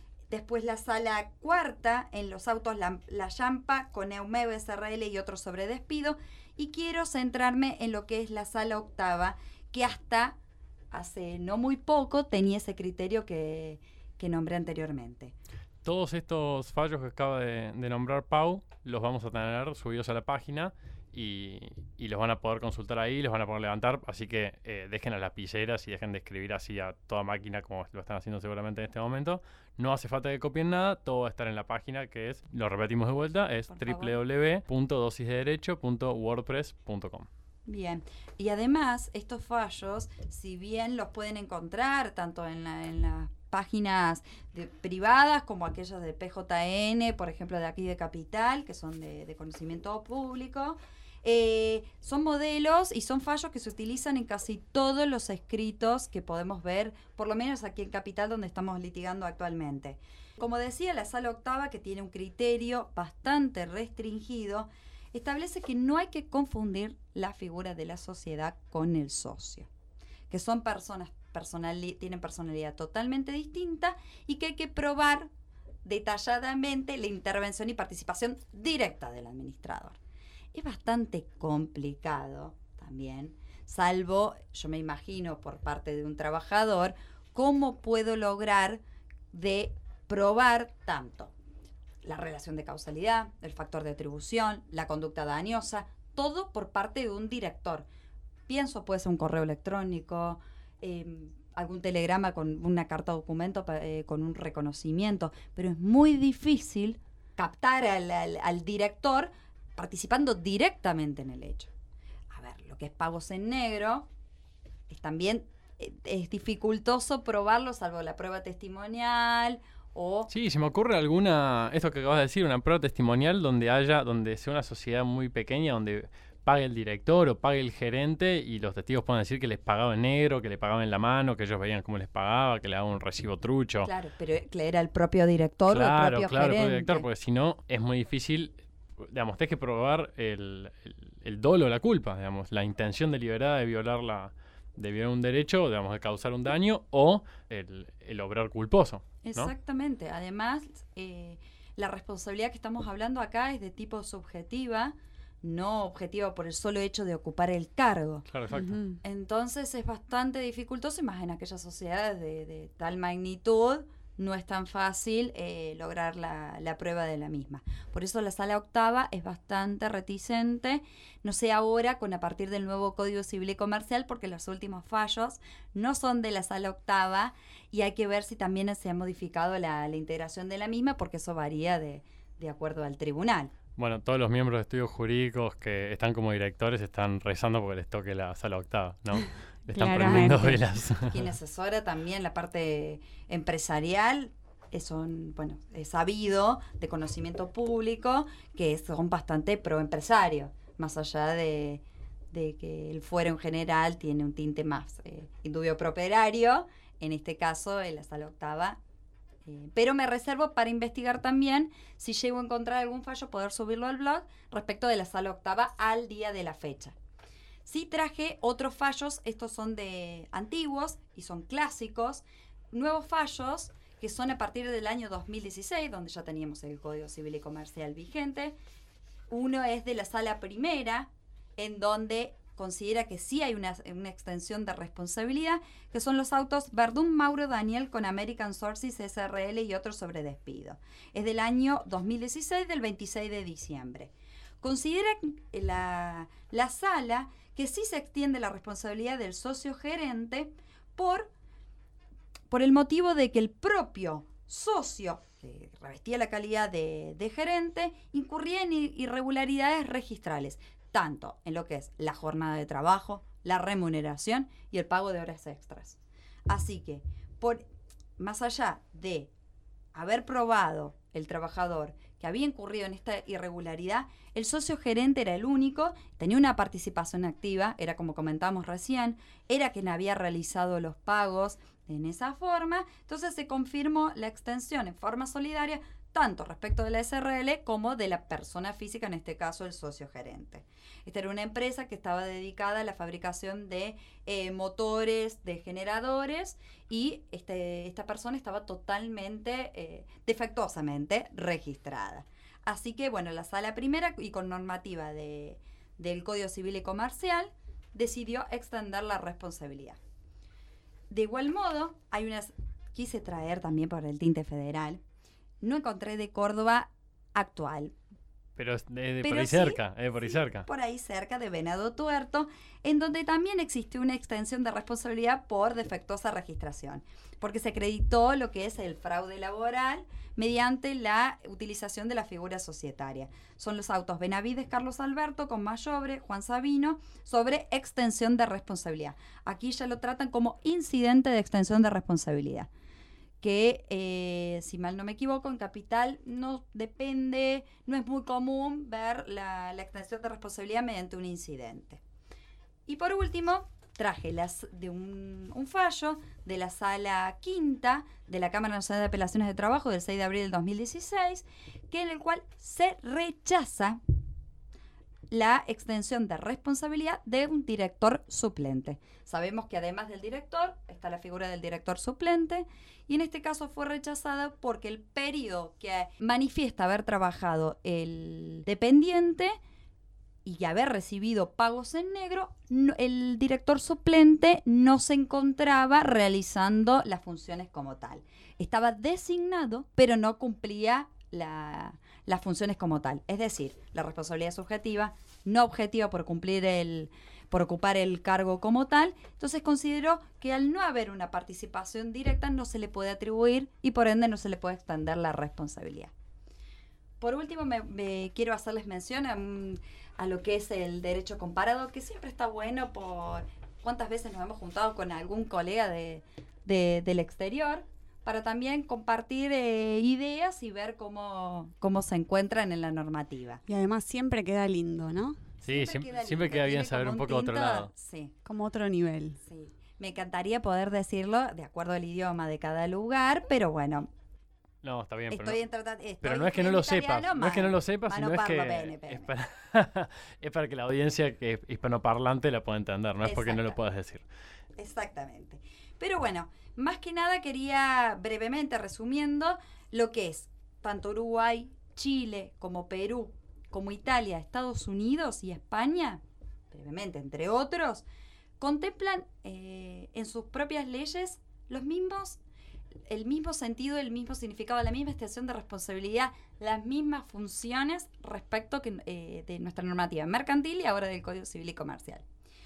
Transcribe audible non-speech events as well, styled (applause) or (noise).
Después la sala cuarta en los autos La, la Yampa con Eumeo SRL y otros sobre despido. Y quiero centrarme en lo que es la sala octava, que hasta hace no muy poco tenía ese criterio que, nombré anteriormente. todos estos fallos que acaba de, de nombrar Pau los vamos a tener subidos a la página y, y los van a poder consultar ahí, los van a poder levantar. Así que eh, dejen las lapiceras y dejen de escribir así a toda máquina como lo están haciendo seguramente en este momento. No hace falta que copien nada, todo va a estar en la página que es, lo repetimos de vuelta, es www.dosisdederecho.wordpress.com. Bien, y además estos fallos, si bien los pueden encontrar tanto en, la- en las páginas de- privadas como aquellas de PJN, por ejemplo de aquí de Capital, que son de, de conocimiento público, eh, son modelos y son fallos que se utilizan en casi todos los escritos que podemos ver, por lo menos aquí en Capital donde estamos litigando actualmente. Como decía, la sala octava, que tiene un criterio bastante restringido, establece que no hay que confundir la figura de la sociedad con el socio, que son personas personali- tienen personalidad totalmente distinta y que hay que probar detalladamente la intervención y participación directa del administrador. Es bastante complicado también, salvo, yo me imagino, por parte de un trabajador, cómo puedo lograr de probar tanto la relación de causalidad, el factor de atribución, la conducta dañosa, todo por parte de un director. Pienso puede ser un correo electrónico, eh, algún telegrama con una carta documento eh, con un reconocimiento, pero es muy difícil captar al- al director participando directamente en el hecho. A ver, lo que es pagos en negro es también eh, es dificultoso probarlo salvo la prueba testimonial o Sí, se me ocurre alguna, esto que acabas de decir, una prueba testimonial donde haya, donde sea una sociedad muy pequeña, donde pague el director o pague el gerente y los testigos puedan decir que les pagaba en negro, que le pagaba en la mano, que ellos veían cómo les pagaba, que le daba un recibo trucho. Claro, pero era el propio director o el claro, propio claro, el gerente. propio director, porque si no es muy difícil, digamos, tenés que probar el, el, el dolo o la culpa, digamos, la intención deliberada de violar la de violar un derecho, digamos, de causar un daño o el, el obrar culposo. ¿no? Exactamente. Además, eh, la responsabilidad que estamos hablando acá es de tipo subjetiva, no objetiva por el solo hecho de ocupar el cargo. Claro, exacto. Entonces es bastante dificultoso y más en aquellas sociedades de, de tal magnitud no es tan fácil eh, lograr la, la prueba de la misma. Por eso la sala octava es bastante reticente, no sé ahora con a partir del nuevo Código Civil y Comercial, porque los últimos fallos no son de la sala octava y hay que ver si también se ha modificado la, la integración de la misma, porque eso varía de, de acuerdo al tribunal. Bueno, todos los miembros de estudios jurídicos que están como directores están rezando porque les toque la sala octava, ¿no? (laughs) Le están prendiendo Claramente. velas. (laughs) quien asesora también la parte empresarial eh, son, bueno, es sabido de conocimiento público que son bastante pro empresario, más allá de, de que el fuero en general tiene un tinte más eh, indubio properario, en este caso en la sala octava. eh, pero me reservo para investigar también, si llego a encontrar algún fallo, poder subirlo al blog respecto de la sala octava al día de la fecha. Sí traje otros fallos, estos son de antiguos y son clásicos, nuevos fallos que son a partir del año 2016, donde ya teníamos el Código Civil y Comercial vigente. Uno es de la sala primera, en donde considera que sí hay una, una extensión de responsabilidad, que son los autos Verdún Mauro Daniel con American Sources SRL y otros sobre despido. Es del año 2016, del 26 de diciembre. Considera la, la sala que sí se extiende la responsabilidad del socio gerente por, por el motivo de que el propio socio que revestía la calidad de, gerente incurría en irregularidades registrales, tanto en lo que es la jornada de trabajo, la remuneración y el pago de horas extras. Así que, por, más allá de haber probado el trabajador que había incurrido en esta irregularidad, el socio gerente era el único, tenía una participación activa, era como comentamos recién, era quien había realizado los pagos en esa forma, entonces se confirmó la extensión en forma solidaria tanto respecto de la SRL como de la persona física, en este caso el socio gerente. Esta era una empresa que estaba dedicada a la fabricación de eh, motores, de generadores, y este, esta persona estaba totalmente, eh, defectuosamente registrada. Así que, bueno, la sala primera, y con normativa de, del Código Civil y Comercial, decidió extender la responsabilidad. De igual modo, hay unas, quise traer también por el tinte federal, no encontré de Córdoba actual. Pero es de, de por Pero ahí sí, cerca, por ahí sí, cerca. Por ahí cerca de Venado Tuerto, en donde también existió una extensión de responsabilidad por defectuosa registración, porque se acreditó lo que es el fraude laboral mediante la utilización de la figura societaria. Son los autos Benavides Carlos Alberto con Mayobre, Juan Sabino, sobre extensión de responsabilidad. Aquí ya lo tratan como incidente de extensión de responsabilidad que, eh, si mal no me equivoco, en Capital no depende, no es muy común ver la, extensión de responsabilidad mediante un incidente. Y por último, traje las, de un, un fallo de la sala quinta de la Cámara Nacional de Apelaciones de Trabajo del 6 de abril del 2016, que en el cual se rechaza la extensión de responsabilidad de un director suplente. Sabemos que además del director está la figura del director suplente y en este caso fue rechazada porque el periodo que manifiesta haber trabajado el dependiente y haber recibido pagos en negro, el director suplente no se encontraba realizando las funciones como tal. Estaba designado, pero no cumplía la- las funciones como tal. Es decir, la responsabilidad subjetiva, no objetiva por cumplir el, por ocupar el cargo como tal. Entonces consideró que al no haber una participación directa no se le puede atribuir y por ende no se le puede extender la responsabilidad. Por último, me, quiero hacerles mención a, un- a lo que es el derecho comparado, que siempre está bueno por cuántas veces nos hemos juntado con algún colega de, de- del exterior para también compartir eh, ideas y ver cómo, cómo se encuentran en la normativa. Y además siempre queda lindo, ¿no? Sí, siempre, queda siempre queda bien saber un poco de otro tinto, lado. Sí. Como otro nivel. Sí, me encantaría poder decirlo de acuerdo al idioma de cada lugar, pero bueno, No, está bien, pero no, en trata- estoy pero no es que no lo sepas, no es que no lo sepas, ma sino no es que bene, es para, (laughs) es para que la audiencia que es hispanoparlante la pueda entender, no es porque no lo puedas decir. Exactamente. Pero bueno, más que nada quería brevemente resumiendo lo que es tanto Uruguay, Chile, como Perú, como Italia, Estados Unidos y España, brevemente, entre otros, contemplan eh, en sus propias leyes los mismos, el mismo sentido, el mismo significado, la misma extensión de responsabilidad, las mismas funciones respecto que, eh, de nuestra normativa mercantil y ahora del Código Civil y Comercial.